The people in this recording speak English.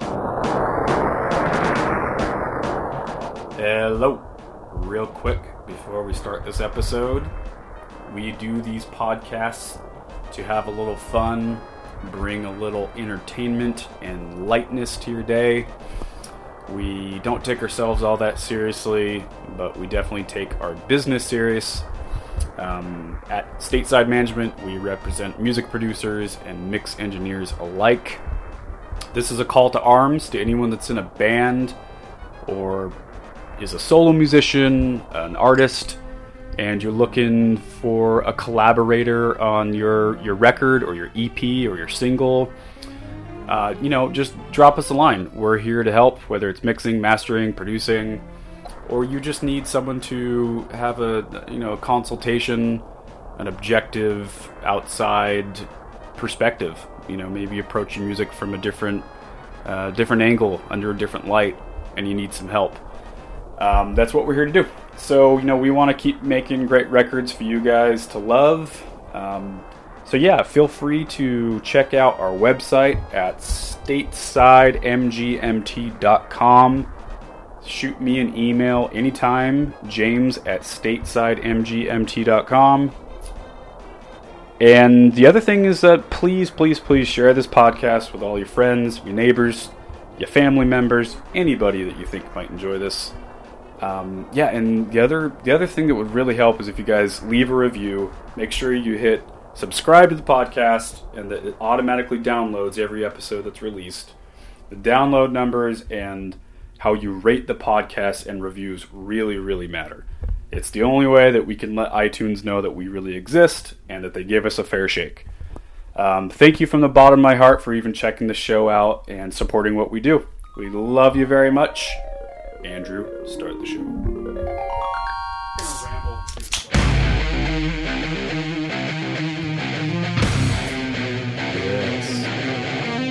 Hello. Real quick, before we start this episode, we do these podcasts to have a little fun, bring a little entertainment and lightness to your day. We don't take ourselves all that seriously, but we definitely take our business serious. Um, at Stateside Management, we represent music producers and mix engineers alike. This is a call to arms to anyone that's in a band or is a solo musician, an artist, and you're looking for a collaborator on your your record or your EP or your single. Uh, you know, just drop us a line. We're here to help, whether it's mixing, mastering, producing, or you just need someone to have a you know a consultation, an objective outside perspective. You know, maybe approach your music from a different uh, different angle, under a different light, and you need some help um, that's what we're here to do. So, you know, we want to keep making great records for you guys to love. Um, so, yeah, feel free to check out our website at statesidemgmt.com. Shoot me an email anytime, james at statesidemgmt.com. And the other thing is that please, please, please share this podcast with all your friends, your neighbors, your family members, anybody that you think might enjoy this. Um, yeah, and the other the other thing that would really help is if you guys leave a review. Make sure you hit subscribe to the podcast, and that it automatically downloads every episode that's released. The download numbers and how you rate the podcast and reviews really really matter. It's the only way that we can let iTunes know that we really exist and that they give us a fair shake. Um, thank you from the bottom of my heart for even checking the show out and supporting what we do. We love you very much. Andrew, start the show.